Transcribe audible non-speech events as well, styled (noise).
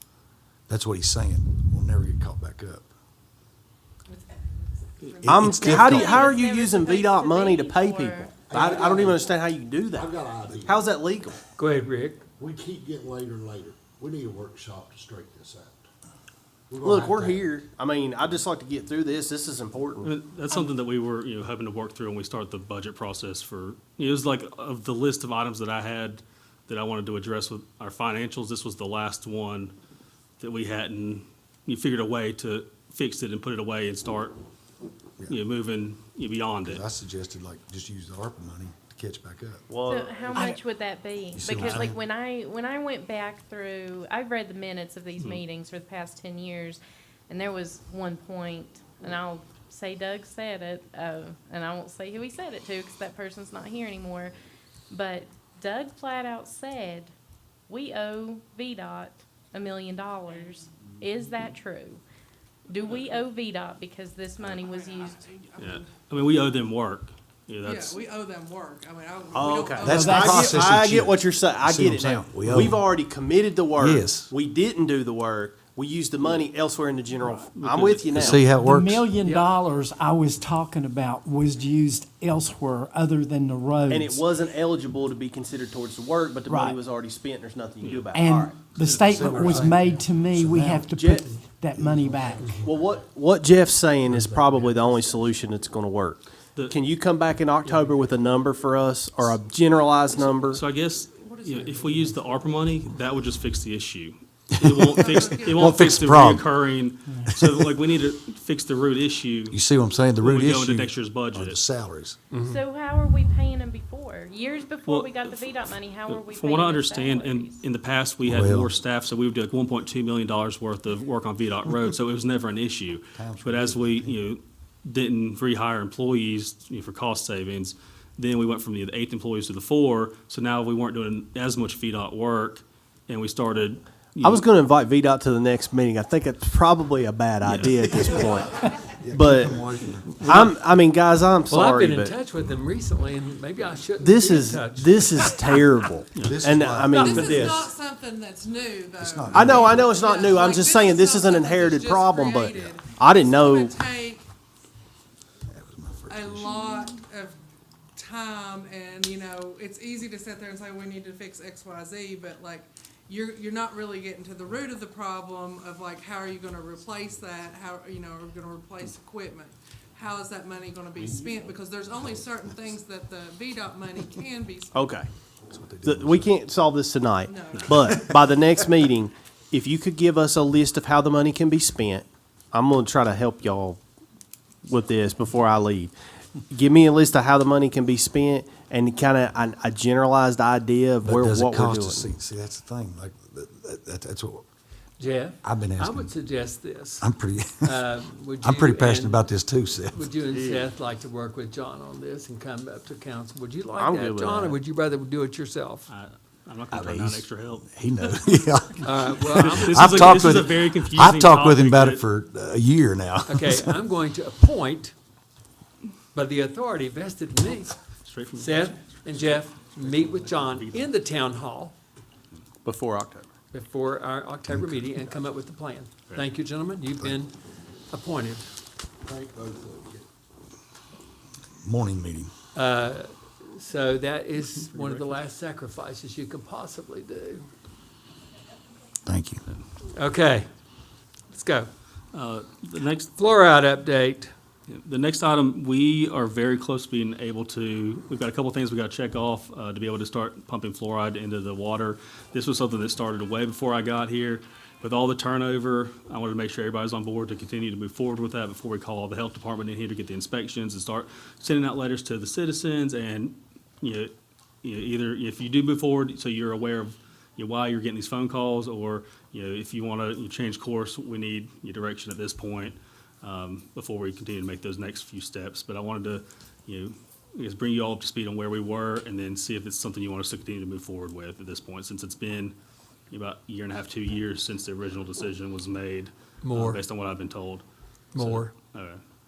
That's what he's saying. We'll never get caught back up. It- I'm, it's how do, you- difficult. how are you There was using supposed VDOT to money to be pay for- people? I, I don't even understand how you can do that. I've got an idea. How's that legal? Go ahead, Rick. We keep getting later and later. We need a workshop to straighten this out. gonna Look, have we're to- here. I mean, I'd just like to get through this. This is Uh, important. But That's something that we were, you know, hoping to work through when we start the budget process for, you know, it was like of the list of items that I had that I wanted to address with our financials, this was the last one that we hadn't, you figured a way to fix it and put it away and start, you know, moving you know, beyond it. I suggested like, just use the ARPA money to catch back up. Well, So how much would that be? You see what Because I'm like saying? when I, when I went back through, I've read the minutes of Hmm. these meetings for the past ten years, and there was one point, and I'll say Doug said it, uh, and I won't say who he said it to, because that person's not here anymore. But Doug flat out said, we owe VDOT a million dollars. Is that true? Do we owe VDOT because this money was used? Yeah. I mean, we owe them work. Yeah, Yeah, that's, we owe them work. I mean, I. we oh, don't okay. owe That's them- the I get- process I that you- get what you're saying. I See what get it I'm now. saying? We owe We've them. already committed the work. Yes. We didn't do the work. We used the money elsewhere in the general. I'm with you now. See how it The works? million dollars I was talking about was used elsewhere other than the roads. And it wasn't eligible to be considered towards the work, but the money Right. was already spent. There's nothing you do about it. All And right. the statement was made to me, we have to Jet- put that money back. Well, what, what Jeff's saying is probably the only solution that's gonna work. The- Can you come back in October with a number for us or a generalized number? so I guess, you know, if we use the ARPA money, that would just fix the (laughs) issue. It won't fix, it won't fix the problem. reoccurring, so like, we need to fix the root issue. You see what I'm saying? The When root we go into issue next year's budget. are the salaries. So how are we paying them before? Years before Mm-hmm. Well, we got the VDOT money, how were we paying From what I their understand, in, salaries? in the past, we had Well- more staff, so we would do like one point two million dollars worth of work on (laughs) VDOT road, so it was never an issue. Times But were as we, you know, didn't rehire employees you know, for cost savings, then we went from the eight employees to the four, so now we weren't doing as much VDOT work, and we started. you I was know, gonna invite VDOT to the next meeting. I think it's probably a bad idea at this point. But I'm, I mean, guys, I'm Well, I've sorry, been in but touch with them recently, and maybe I shouldn't. this be in is, touch. this is terrible. This And is why- I mean, This but is this, not something that's new, though. not I know, I know it's not Yeah, new. I'm like, just saying this is an something that's inherited just problem, but created. I didn't It's gonna know. take A lot of time and, you know, it's easy to sit there and say, we need to fix X, Y, Z, but like, you're, you're not really getting to the root of the problem of like, how are you gonna replace that? How, you know, are we gonna replace equipment? How is that money gonna be spent? Because there's only certain things that the VDOT money can be spent. Okay. The- We can't solve this tonight, No. (laughs) but by the next meeting, if you could give us a list of how the money can be spent, I'm gonna try to help y'all with this before I leave. Give me a list of how the money can be spent and kind of a, a generalized idea of But where, does it what we're cost us? doing. See, see, that's the thing, like, that, that, that's what, Jeff. I've been I asking. would suggest this. I'm pretty, (laughs) Uh, would I'm you pretty passionate and- about this too, Seth. Would you and Seth like to work with John on this and come up to council? Would you I'm like good that, with John, or that. Uh. would you rather do it yourself? I- I'm not gonna I mean, turn down he's- extra (laughs) help. He knows, yeah. All right, well, I'm- This is I've a- talked this is with a him- very confusing I've talked with him about topic it that- for a year now. (laughs) okay, I'm going to appoint by the authority vested in me. Straight from the Seth and Jeff meet with John in the town hall Before October. before our October meeting and come up with the plan. Thank you, gentlemen. You've been appointed. Thank both of you. Morning meeting. So that is one of the last sacrifices you can possibly do. Thank you. Okay, let's go. The next, Fluoride update. The next item, we are very close to being able to, we've got a couple things we gotta check off, uh, to be able to start pumping fluoride into the water. This was something that started way before I got here. With all the turnover, I wanted to make sure everybody's on board to continue to move forward with that before we call the health department in here to get the inspections and start sending out letters to the citizens and, you know, you know, either if you do move forward, so you're aware of, you know, why you're getting these phone calls, or, you know, if you wanna you change course, we need your direction at this point um, before we continue to make those next few steps. But I wanted to, you know, I guess bring you all up to speed on where we were and then see if it's something you want us to continue to move forward with at this point, since it's been about a year and a half, two years since the original decision was made. uh, More. Based on what I've been told. So- More. All right.